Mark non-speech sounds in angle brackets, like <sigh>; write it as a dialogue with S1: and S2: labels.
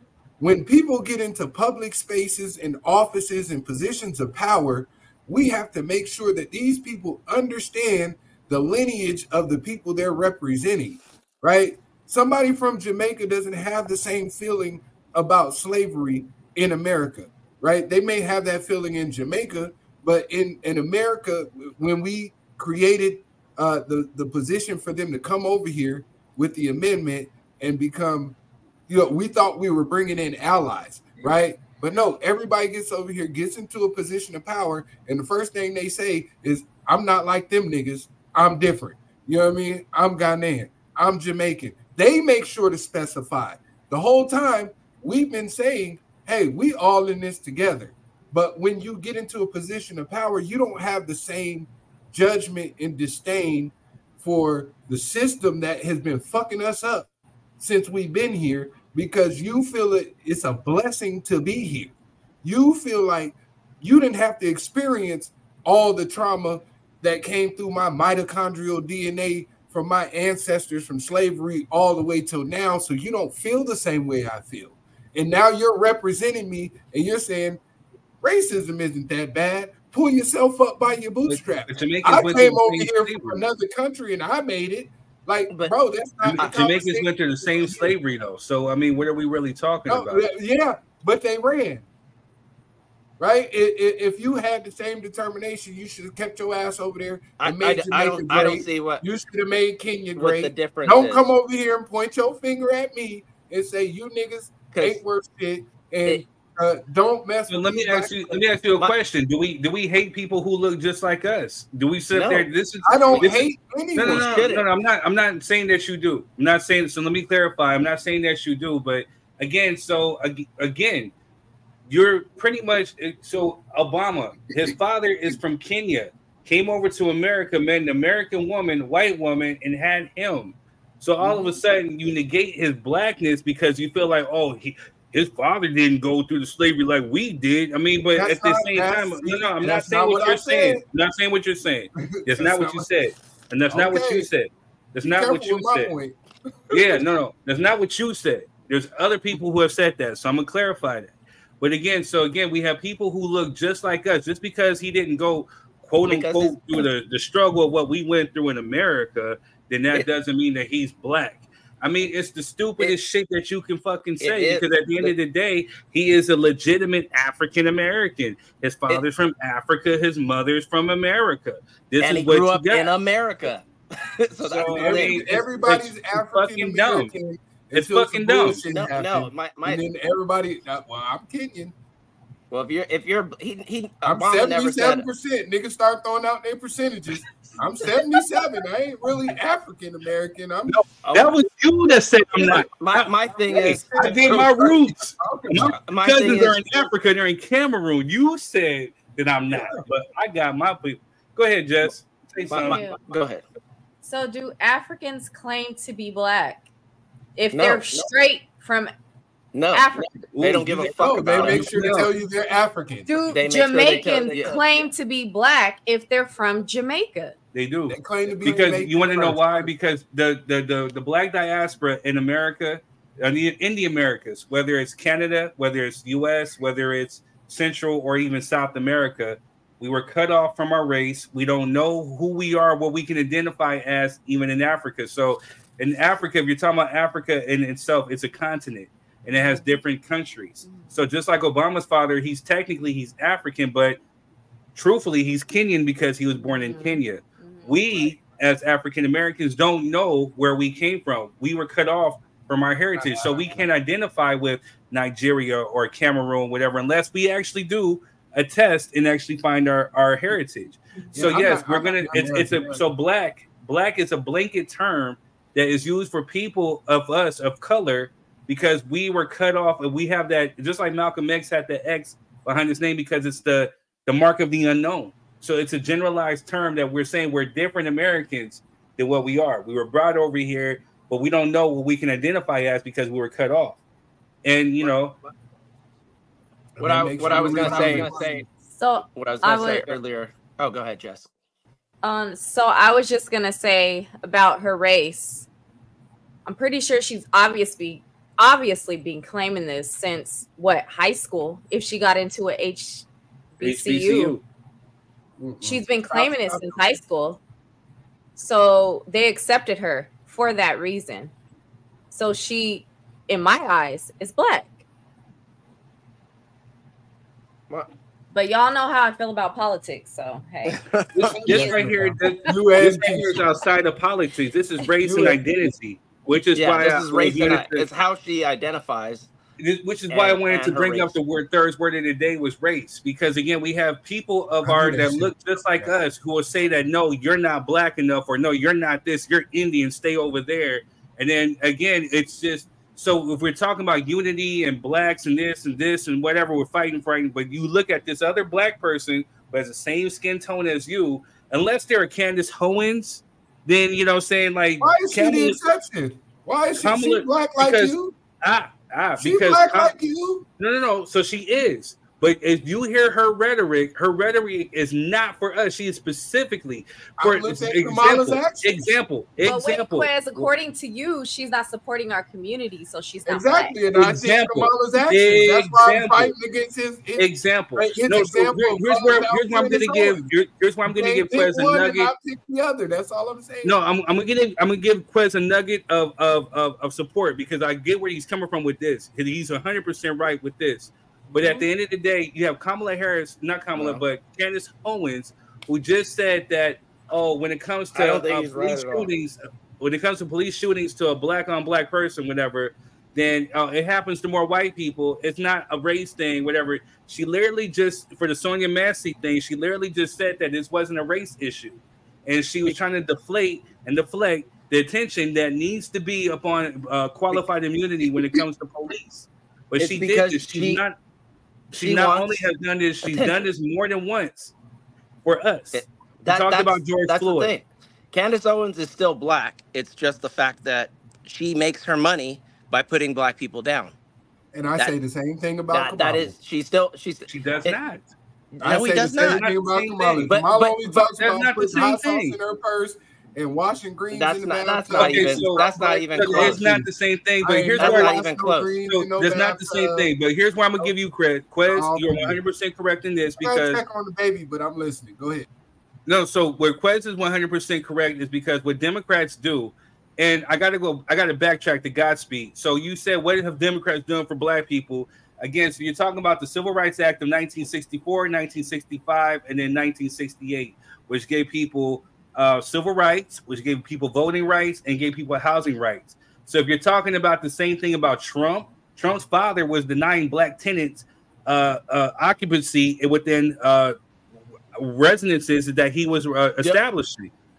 S1: when people get into public spaces and offices and positions of power, we have to make sure that these people understand the lineage of the people they're representing, right? Somebody from Jamaica doesn't have the same feeling about slavery in America, right? They may have that feeling in Jamaica, but in, in America, when we created uh, the the position for them to come over here with the amendment and become, you know, we thought we were bringing in allies, right? But no, everybody gets over here, gets into a position of power, and the first thing they say is, "I'm not like them niggas. I'm different." You know what I mean? I'm Ghanaian. I'm Jamaican. They make sure to specify the whole time. we've been saying, hey, we all in this together. But when you get into a position of power, you don't have the same judgment and disdain for the system that has been fucking us up since we've been here because you feel it, it's a blessing to be here. You feel like you didn't have to experience all the trauma that came through my mitochondrial DNA from my ancestors from slavery all the way till now. So you don't feel the same way I feel. And now you're representing me and you're saying racism isn't that bad. Pull yourself up by your bootstraps. I came over here from another country and I made it. Like, but, bro, that's not
S2: Jamaicans went through the same slavery though. So I mean, what are we really talking oh, about?
S1: Yeah, but they ran. Right? If you had the same determination, you should have kept your ass over there and made
S3: I, I, don't, great. I don't see what
S1: you should have made Kenya great.
S3: the difference
S1: don't
S3: is.
S1: come over here and point your finger at me and say you niggas ain't worth shit and it, uh, don't mess.
S2: So let me ask you. Let me ask you a question. Do we do we hate people who look just like us? Do we sit no. there? This is.
S1: I don't
S2: this
S1: hate is, anyone.
S2: No, no, no, no, no, I'm not. I'm not saying that you do. I'm not saying. So let me clarify. I'm not saying that you do. But again, so again, you're pretty much. So Obama, his father is from Kenya. Came over to America, met an American woman, white woman, and had him. So all of a sudden, you negate his blackness because you feel like, oh, he, his father didn't go through the slavery like we did. I mean, but that's at the not, same time, no, no, I'm not saying not what, you're saying. I'm not saying what you're saying. <laughs> That's, that's not what you said, and that's okay. not what you said. That's Be not what you said. <laughs> yeah, no, no, that's not what you said. There's other people who have said that, so I'm gonna clarify that. But again, so again, we have people who look just like us. Just because he didn't go quote because unquote through the, the struggle of what we went through in America, then that doesn't mean that he's black. I mean, it's the stupidest it, shit that you can fucking say because at the end of the day, he is a legitimate African American. His father's it, from Africa, his mother's from America.
S3: This and is he what grew up in America. <laughs>
S1: so, so I mean, everybody's African American.
S2: It's fucking dumb.
S3: No, no, my, my,
S1: and then everybody. Uh, well, I'm Kenyan.
S3: Well, if you're if you're he he uh,
S1: I'm seventy seven percent. Niggas start throwing out their percentages. I'm 77. I ain't really African American. I'm no,
S2: that was you that said I'm not.
S3: My my thing is
S2: I did my roots. My, my cousins are in Africa, they're in Cameroon. You said that I'm not, but I got my people. Go ahead, Jess. Say
S3: something. Go ahead.
S4: So do Africans claim to be black if no, they're straight no. from
S3: no, Africa. they don't give a fuck no, about
S1: They make sure to tell you they're African.
S4: Do Jamaicans sure claim to be black if they're from Jamaica?
S2: They do.
S1: They claim to be
S2: because Jamaican you want to know why? Because the, the the the black diaspora in America, in the, in the Americas, whether it's Canada, whether it's U.S., whether it's Central or even South America, we were cut off from our race. We don't know who we are, what we can identify as, even in Africa. So, in Africa, if you're talking about Africa in itself, it's a continent and it has different countries. So just like Obama's father, he's technically he's African, but truthfully he's Kenyan because he was born in mm-hmm. Kenya. Mm-hmm. We as African Americans don't know where we came from. We were cut off from our heritage, so we can't identify with Nigeria or Cameroon, whatever, unless we actually do a test and actually find our our heritage. Yeah, so I'm yes, not, we're I'm gonna. Not, it's it's a so black black is a blanket term that is used for people of us of color because we were cut off and we have that just like Malcolm X had the X behind his name because it's the the mark of the unknown. So it's a generalized term that we're saying we're different Americans than what we are. We were brought over here, but we don't know what we can identify as because we were cut off. And you know,
S3: what I what I was gonna say, say
S4: so
S3: what I was gonna I say earlier. Oh, go ahead, Jess.
S4: Um, so I was just gonna say about her race. I'm pretty sure she's obviously obviously been claiming this since what high school if she got into a HBCU. HBCU. She's been claiming it since high school. So they accepted her for that reason. So she, in my eyes, is black. What? But y'all know how I feel about politics, so hey.
S2: this, <laughs> this right here, this, this right here is outside of politics. This is race and identity which is yeah, why
S3: this I, is race and it's how she identifies.
S2: Which is and, why I wanted to bring up the word third word of the day was race because again we have people of our that look just like yeah. us who will say that no you're not black enough or no you're not this you're Indian stay over there and then again it's just So if we're talking about unity and blacks and this and this and whatever we're fighting for, but you look at this other black person who has the same skin tone as you, unless they're a Candace Owens, then you know, saying like
S1: Why is she the
S2: Kamala-
S1: exception? Why is she, she black like you?
S2: ah ah
S1: She
S2: because
S1: black
S2: Kam-
S1: like you.
S2: no no no. So she is. But if you hear her rhetoric, her rhetoric is not for us. She is specifically for
S1: I'm looking at Kamala's
S2: example.
S1: actions.
S2: Example. Example.
S4: Quez, according to you, she's not supporting our community, so she's not
S1: Exactly,
S4: black.
S1: and I
S2: Example.
S1: Kamala's actions. That's why I'm
S2: Example.
S1: fighting against his. his
S2: example.
S1: His
S2: No, so
S1: example
S2: here- here's where here's where I'm gonna give here's where I'm gonna give
S1: pick
S2: Quez a
S1: one and
S2: nugget.
S1: not pick the other. That's all I'm saying.
S2: No, I'm, I'm gonna give I'm gonna give Quez a nugget of, of of of support because I get where he's coming from with this. He's 100 percent right with this. But at the end of the day, you have Kamala Harris, not Kamala,
S3: No.
S2: but Candace Owens, who just said that oh, when it comes to uh,
S3: he's right
S2: police shootings, when it comes to police shootings to a black on black person, whatever, then uh, it happens to more white people. It's not a race thing, whatever. She literally just for the Sonya Massey thing, she literally just said that this wasn't a race issue, and she was trying to deflate and deflect the attention that needs to be upon uh, qualified immunity when it comes to police. But
S3: It's
S2: she did this. She's
S3: she-
S2: not. She,
S3: she
S2: not only has done this, she's
S3: attention.
S2: done this more than once for us.
S3: It-
S2: we
S3: That,
S2: talked
S3: that's,
S2: about George
S3: that's
S2: Floyd.
S3: the thing. Candace Owens is still black. It's just the fact that she makes her money by putting black people down.
S1: and I
S3: that-
S1: say the same thing about
S3: That, that
S1: Kamala.
S3: is, she's still, she's,
S2: She does
S3: it-
S2: not.
S1: I
S3: no, he
S1: say
S3: does
S1: the same
S3: not.
S1: thing about
S2: Same
S1: Kamala.
S3: But-
S1: Kamala
S3: but,
S1: always talks about
S2: the
S1: putting
S2: same
S1: hot sauce in her purse and washing greens
S3: That's
S1: in the
S3: not- that's not
S2: Okay,
S3: even,
S2: so-
S3: that's not even close.
S2: it's not the same thing, but
S1: ain't
S2: here's
S3: That's
S1: never
S2: where
S3: not even close.
S1: greens
S2: so
S1: no
S2: that's not the same thing. But here's where I'm gonna give you credit. Quez,
S1: Oh,
S2: you're 100 percent correct in this
S1: I
S2: because
S1: check on the baby, but I'm listening. Go ahead.
S2: no. So where Quez is 100 percent correct is because what Democrats do, and I gotta go. I gotta backtrack to Godspeed. So you said what have Democrats done for Black people? Again, so you're talking about the Civil Rights Act of 1964, 1965, and then 1968, which gave people uh, civil rights, which gave people voting rights, and gave people housing rights. So if you're talking about the same thing about Trump, Trump's father was denying black tenants uh, uh, occupancy within uh, residences that he was uh, establishing.